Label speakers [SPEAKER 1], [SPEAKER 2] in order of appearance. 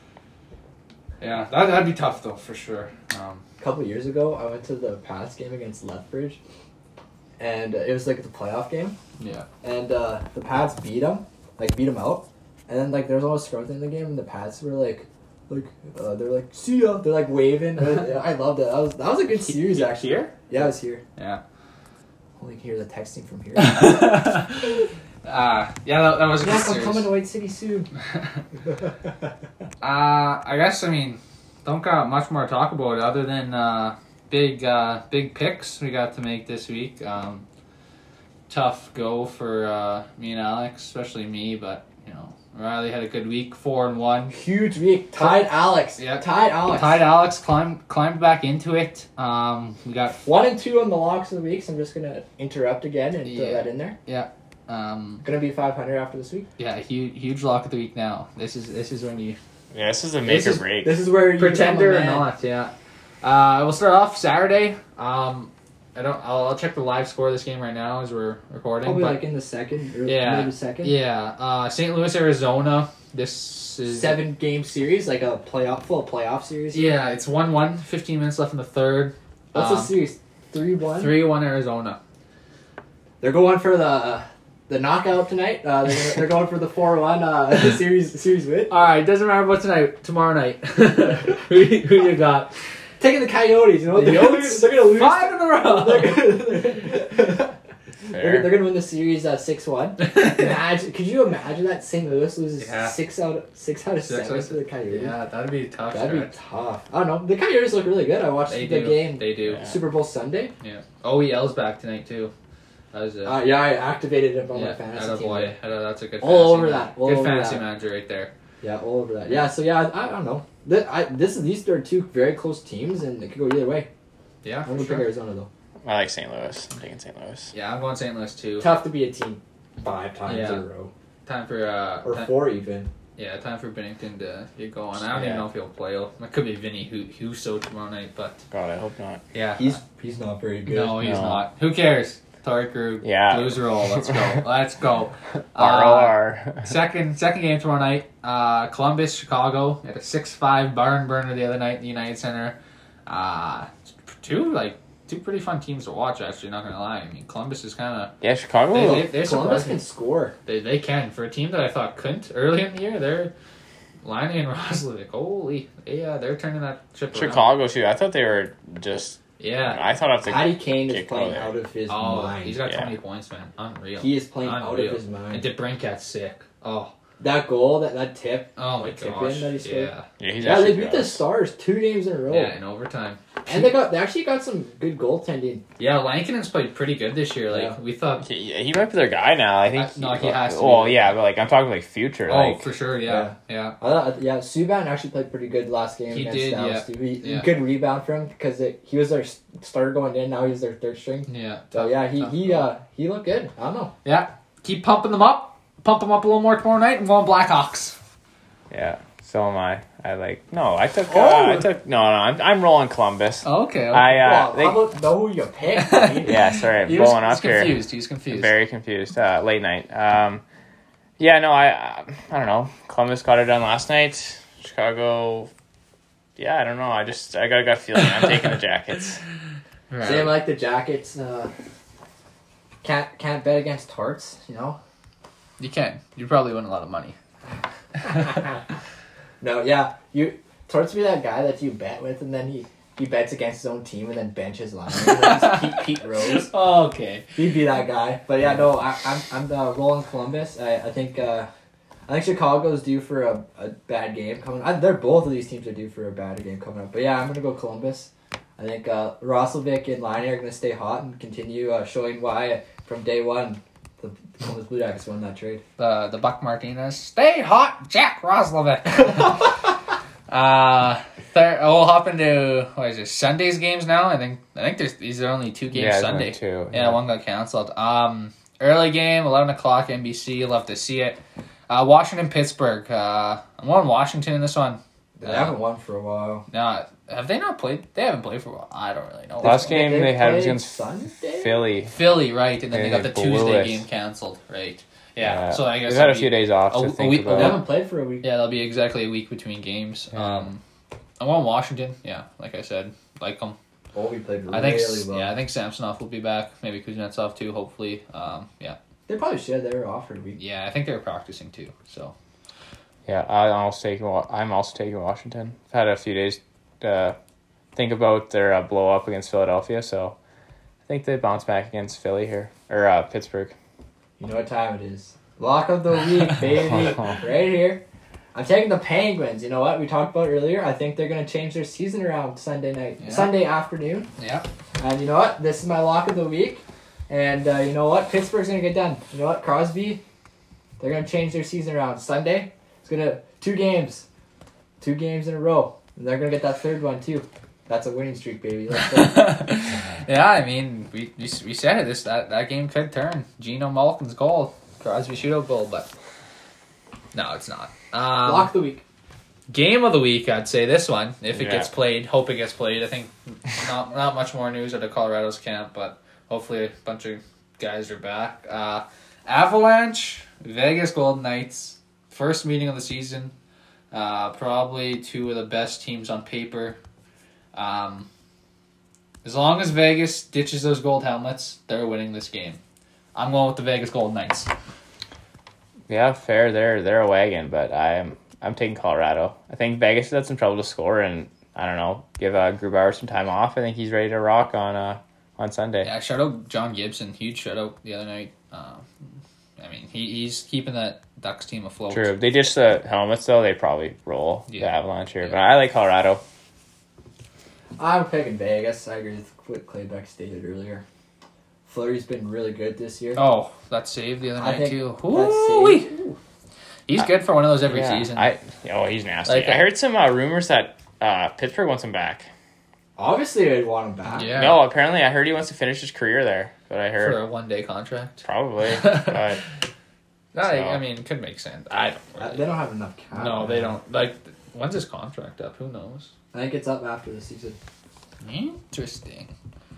[SPEAKER 1] yeah, that, that'd be tough, though, for sure. Um,
[SPEAKER 2] A couple years ago, I went to the Pats game against Lethbridge, and uh, it was like the playoff game.
[SPEAKER 1] Yeah.
[SPEAKER 2] And uh, the Pats beat them, like beat them out. And then like there was almost scrubbing in the game, and the Pats were like. Like uh, they're like see ya. They're like waving. I loved it. That was that was a good series actually.
[SPEAKER 3] Here?
[SPEAKER 2] Yeah, I was here.
[SPEAKER 1] Yeah.
[SPEAKER 2] Only hear the texting from here.
[SPEAKER 1] uh, Ah, yeah, that, that was a good
[SPEAKER 2] Yes, I'm
[SPEAKER 1] series.
[SPEAKER 2] coming to White City soon.
[SPEAKER 1] Uh, I guess I mean, don't got much more to talk about other than uh, big uh, big picks we got to make this week. Um, tough go for uh, me and Alex, especially me, but you know Riley had a good week, four and one.
[SPEAKER 2] Huge week. Tied Alex.
[SPEAKER 1] Yeah.
[SPEAKER 2] Tied Alex.
[SPEAKER 1] Tied Alex climbed climbed back into it. Um, we got
[SPEAKER 2] One and two on the locks of the week, so I'm just gonna interrupt again and
[SPEAKER 1] Yeah.
[SPEAKER 2] throw that in there.
[SPEAKER 1] um,
[SPEAKER 2] Gonna be 500 after this week.
[SPEAKER 1] yeah huge huge lock of the week now. This is this is when you
[SPEAKER 3] Yeah, this is a make
[SPEAKER 1] This
[SPEAKER 3] or
[SPEAKER 1] is-
[SPEAKER 3] break.
[SPEAKER 2] This is where you
[SPEAKER 1] pretender or
[SPEAKER 2] become a man.
[SPEAKER 1] not yeah uh we'll start off saturday um i don't I'll, I'll check the live score of this game right now as we're recording
[SPEAKER 2] Probably
[SPEAKER 1] but
[SPEAKER 2] like in the second or
[SPEAKER 1] Yeah.
[SPEAKER 2] maybe second.
[SPEAKER 1] yeah uh st louis arizona this is
[SPEAKER 2] Seven game series, like a playoff, full playoff series.
[SPEAKER 1] yeah it's 1-1 15 minutes left in the third Um,
[SPEAKER 2] What's the series? Three one.
[SPEAKER 1] three one arizona
[SPEAKER 2] They're going for the the knockout tonight. Uh, they're, gonna- they're going for the four one uh, series series win.
[SPEAKER 1] all right doesn't matter about tonight tomorrow night who, who you got
[SPEAKER 2] Taking the Coyotes. You know
[SPEAKER 1] The
[SPEAKER 2] they're gonna
[SPEAKER 1] Yotes.
[SPEAKER 2] lose. They're gonna lose.
[SPEAKER 1] five in a row
[SPEAKER 2] They're gonna- They're,
[SPEAKER 3] Fair.
[SPEAKER 2] they're gonna win the series uh, six one. Imagine, could you imagine that St. Louis loses
[SPEAKER 1] Yeah.
[SPEAKER 2] six out of six out of
[SPEAKER 1] Six out
[SPEAKER 2] seven
[SPEAKER 1] of
[SPEAKER 2] to the Coyotes?
[SPEAKER 1] yeah that'd be a tough
[SPEAKER 2] That'd be
[SPEAKER 1] stretch.
[SPEAKER 2] tough. I don't know. The Coyotes look really good. I watched
[SPEAKER 1] they
[SPEAKER 2] the
[SPEAKER 1] do
[SPEAKER 2] game
[SPEAKER 1] they do
[SPEAKER 3] Yeah.
[SPEAKER 2] Super Bowl Sunday.
[SPEAKER 1] oel's back tonight too that was a
[SPEAKER 2] Uh, yeah, I activated it on my
[SPEAKER 1] Yeah,
[SPEAKER 2] fantasy
[SPEAKER 1] atta
[SPEAKER 2] team.
[SPEAKER 1] boy. Atta- that's a good
[SPEAKER 2] All
[SPEAKER 1] fantasy
[SPEAKER 2] over
[SPEAKER 1] man-
[SPEAKER 2] that, all
[SPEAKER 1] good
[SPEAKER 2] over
[SPEAKER 1] fantasy
[SPEAKER 2] that.
[SPEAKER 1] manager right there.
[SPEAKER 2] Yeah, all over that. Yeah, so yeah, I, I don't know. This, I, this is these are two very close teams, and it could go either way.
[SPEAKER 1] Yeah,
[SPEAKER 2] I'm
[SPEAKER 1] for
[SPEAKER 2] gonna pick
[SPEAKER 1] sure.
[SPEAKER 2] Arizona though.
[SPEAKER 3] I like St. Louis. I'm taking St. Louis.
[SPEAKER 1] Yeah, I'm going St. Louis too.
[SPEAKER 2] Tough to be a team five times
[SPEAKER 1] Yeah.
[SPEAKER 2] in a row
[SPEAKER 1] Time for uh,
[SPEAKER 2] or
[SPEAKER 1] ti-
[SPEAKER 2] four even.
[SPEAKER 1] yeah, time for Bennington to get going. I don't
[SPEAKER 3] Yeah.
[SPEAKER 1] even know if he'll play. It could be Vinny Hu- Huso tomorrow night, but
[SPEAKER 3] God, I hope not.
[SPEAKER 1] yeah,
[SPEAKER 2] He's he's not very good.
[SPEAKER 1] no, he's
[SPEAKER 3] No.
[SPEAKER 1] not. Who cares? Tarek Krug,
[SPEAKER 3] Yeah.
[SPEAKER 1] Blues roll. Let's go. Let's go. Uh,
[SPEAKER 3] RLR.
[SPEAKER 1] second second game tomorrow night. Uh, Columbus Chicago at a six five barn burner the other night in the United Center. Uh, two like two pretty fun teams to watch. Actually, not gonna lie. I mean, Columbus is kind of
[SPEAKER 3] yeah, Chicago.
[SPEAKER 1] They, they, they're
[SPEAKER 2] Oh, Columbus
[SPEAKER 1] surprising.
[SPEAKER 2] can score.
[SPEAKER 1] They, they can for a team that I thought couldn't early in the year. They're Liney and Roslovic. Holy, yeah, they're turning that ship around.
[SPEAKER 3] Chicago too. I thought they were just.
[SPEAKER 1] Yeah.
[SPEAKER 3] I thought after
[SPEAKER 2] Patty Kane
[SPEAKER 3] kick
[SPEAKER 2] is playing
[SPEAKER 3] goal.
[SPEAKER 2] out of his
[SPEAKER 1] Oh,
[SPEAKER 2] mind.
[SPEAKER 1] he's got
[SPEAKER 3] Yeah.
[SPEAKER 1] 20 points, man. Unreal.
[SPEAKER 2] He is playing out of
[SPEAKER 1] Unreal.
[SPEAKER 2] his
[SPEAKER 1] and
[SPEAKER 2] mind.
[SPEAKER 1] DeBrinkat's sick. Oh,
[SPEAKER 2] That goal, that, that tip.
[SPEAKER 1] oh my
[SPEAKER 2] The tip
[SPEAKER 1] gosh.
[SPEAKER 2] in that he scored?
[SPEAKER 1] Yeah,
[SPEAKER 3] yeah, he's
[SPEAKER 2] yeah,
[SPEAKER 3] actually
[SPEAKER 2] they beat
[SPEAKER 3] good.
[SPEAKER 2] the Stars two games in a row,
[SPEAKER 1] yeah, in overtime.
[SPEAKER 2] and they got they actually got some good goaltending.
[SPEAKER 1] Yeah, Lankinen's played pretty good this year. Like
[SPEAKER 2] Yeah.
[SPEAKER 1] we thought.
[SPEAKER 3] He, he might be their guy now. I think.
[SPEAKER 1] Uh, no, he has to be.
[SPEAKER 3] Well, yeah, but like I'm talking like future.
[SPEAKER 1] Oh,
[SPEAKER 3] like
[SPEAKER 1] for sure. Yeah, yeah,
[SPEAKER 2] I thought, Uh, yeah, Subban actually played pretty good last game
[SPEAKER 1] He
[SPEAKER 2] against
[SPEAKER 1] did,
[SPEAKER 2] Dallas. too. He-
[SPEAKER 1] yeah.
[SPEAKER 2] Good rebound for him because it, he was their s- starter going in. Now he's their third string.
[SPEAKER 1] yeah. yeah.
[SPEAKER 2] So yeah, he
[SPEAKER 1] tough
[SPEAKER 2] he
[SPEAKER 1] goal.
[SPEAKER 2] uh, he looked good. I don't know.
[SPEAKER 1] Keep pumping them up. Pump them up a little more tomorrow night. I'm going Blackhawks.
[SPEAKER 3] yeah. So am I. I like no. I took.
[SPEAKER 2] Oh.
[SPEAKER 3] Uh, I took no. No. I'm, I'm rolling Columbus.
[SPEAKER 1] Okay. okay.
[SPEAKER 3] I uh.
[SPEAKER 2] Wow,
[SPEAKER 3] they-
[SPEAKER 2] how about know who you picked? dude?
[SPEAKER 3] yeah. Sorry, I'm
[SPEAKER 1] He was-
[SPEAKER 3] blowing up
[SPEAKER 1] he's
[SPEAKER 3] here.
[SPEAKER 1] confused. He's confused.
[SPEAKER 3] Very confused. Uh, late night. Um, yeah, no, I, I, I don't know. Columbus got it done last night. Chicago. Yeah, I don't know. I just I got a gut feeling. I'm taking the Jackets.
[SPEAKER 1] Right.
[SPEAKER 2] Same like the Jackets. Uh, can't can't bet against Tarts. You know.
[SPEAKER 1] You can. You probably win a lot of money.
[SPEAKER 2] no, yeah, you Torts be that guy that you bet with, and then he he bets against his own team and then benches line. Pete, Pete Rose,
[SPEAKER 1] okay.
[SPEAKER 2] he'd be that guy. But yeah, no, I, I'm I'm uh, rolling Columbus. I I think uh, I think Chicago's due for a, a bad game coming. I, they're both of these teams are due for a bad game coming up. But yeah, I'm gonna go Columbus. I think uh, Roslovic and Line are gonna stay hot and continue uh, showing why from day one the Columbus Blue Jackets won that trade.
[SPEAKER 1] The the Buck Martinez. Stay hot, Jack Roslovic. uh thir- we'll hop into what is it? Sunday's games now. I think I think there's these are only two games
[SPEAKER 3] yeah,
[SPEAKER 1] Sunday.
[SPEAKER 3] too.
[SPEAKER 1] Yeah, one got canceled. Um, early game, eleven o'clock, NBC. Love to see it. Uh, Washington, Pittsburgh. Uh, I'm on Washington in this one.
[SPEAKER 2] They
[SPEAKER 1] Yeah.
[SPEAKER 2] haven't won for a while.
[SPEAKER 1] Now, have they not played? They haven't played for a while. I don't really know.
[SPEAKER 3] Last game
[SPEAKER 2] They
[SPEAKER 3] they, had was
[SPEAKER 2] played
[SPEAKER 3] against
[SPEAKER 2] Sunday?
[SPEAKER 3] Philly.
[SPEAKER 1] Philly, right? And then
[SPEAKER 3] Yeah,
[SPEAKER 1] they got
[SPEAKER 3] they
[SPEAKER 1] the
[SPEAKER 3] blew
[SPEAKER 1] Tuesday
[SPEAKER 3] us.
[SPEAKER 1] game canceled, right? Yeah. So I guess
[SPEAKER 3] Uh, we've had a
[SPEAKER 1] it'll be-
[SPEAKER 3] few days off
[SPEAKER 1] a
[SPEAKER 3] to
[SPEAKER 1] w- a
[SPEAKER 3] think
[SPEAKER 1] week-
[SPEAKER 2] They
[SPEAKER 3] about.
[SPEAKER 1] Yeah.
[SPEAKER 2] haven't played for a week.
[SPEAKER 1] Yeah, that'll be exactly a week between games.
[SPEAKER 3] Yeah.
[SPEAKER 1] Um, I'm on Washington. Yeah, like I said, like them.
[SPEAKER 2] Oh, we played really
[SPEAKER 1] I think.
[SPEAKER 2] well.
[SPEAKER 1] Yeah, I think Samsonov will be back. Maybe Kuznetsov too. Hopefully. Um, yeah,
[SPEAKER 2] They probably should. They were offered a week.
[SPEAKER 1] yeah. I think they're practicing too. So
[SPEAKER 3] Yeah, I- I'm also taking. Wa- I'm also taking Washington. I've had a few days to think about their uh, blow up against Philadelphia, so I think they bounce back against Philly here or uh, Pittsburgh.
[SPEAKER 2] You know what time it is. Lock of the week, baby. right here. I'm taking the Penguins. You know what we talked about earlier? I think they're going to change their season around Sunday night,
[SPEAKER 1] Yeah.
[SPEAKER 2] Sunday afternoon.
[SPEAKER 1] yeah,
[SPEAKER 2] And you know what? This is my lock of the week. And uh, you know what? Pittsburgh's going to get done. You know what? Crosby, they're going to change their season around Sunday. It's going to two games, two games in a row. And they're going to get that third one too. That's a winning streak, baby. Let's go.
[SPEAKER 1] yeah. I mean, we, we s- we said it. This that that game could turn. Gino Malkin's goal, Crosby shootout goal, but no, it's not. Um,
[SPEAKER 2] lock the week.
[SPEAKER 1] game of the week, I'd say this one. If it
[SPEAKER 3] Yeah.
[SPEAKER 1] gets played, hope it gets played. I think not not much more news out of Colorado's camp, but hopefully a bunch of guys are back. Uh, Avalanche, Vegas Golden Knights, first meeting of the season. Uh, probably two of the best teams on paper. Um, as long as Vegas ditches those gold helmets, they're winning this game. I'm going with the Vegas Golden Knights.
[SPEAKER 3] Yeah, fair. They're they're a wagon, but I'm I'm taking Colorado. I think Vegas has had some trouble to score, and I don't know. Give uh, Grubauer some time off. I think he's ready to rock on uh on Sunday.
[SPEAKER 1] Yeah, shout out John Gibson, huge shout out the other night. Um, I mean, he, he's keeping that Ducks team afloat.
[SPEAKER 3] True. They just the helmets though. They probably roll the
[SPEAKER 1] Yeah.
[SPEAKER 3] Avalanche here,
[SPEAKER 1] Yeah.
[SPEAKER 3] but I like Colorado.
[SPEAKER 2] I'm picking Vegas. I agree with what Claybeck stated earlier. Flurry's been really good this year.
[SPEAKER 1] Oh, that save the other
[SPEAKER 2] I
[SPEAKER 1] night
[SPEAKER 2] think
[SPEAKER 1] too.
[SPEAKER 2] that's
[SPEAKER 1] Ooh-wee.
[SPEAKER 2] safe.
[SPEAKER 1] He's good for one of those every
[SPEAKER 3] Yeah,
[SPEAKER 1] season.
[SPEAKER 3] I oh he's nasty.
[SPEAKER 1] Like,
[SPEAKER 3] I
[SPEAKER 1] uh,
[SPEAKER 3] heard some uh, rumors that uh, Pittsburgh wants him back.
[SPEAKER 2] Obviously, I'd want him back.
[SPEAKER 1] yeah,
[SPEAKER 3] No, apparently I heard he wants to finish his career there. But I heard
[SPEAKER 1] for a one day contract.
[SPEAKER 3] probably. but
[SPEAKER 1] I,
[SPEAKER 3] So-
[SPEAKER 1] I mean, could make sense. I don't.
[SPEAKER 2] Uh,
[SPEAKER 1] Really,
[SPEAKER 2] They don't have enough cap.
[SPEAKER 1] no, they don't. Like, when's his contract up? Who knows?
[SPEAKER 2] I think it's up after the season.
[SPEAKER 1] Interesting.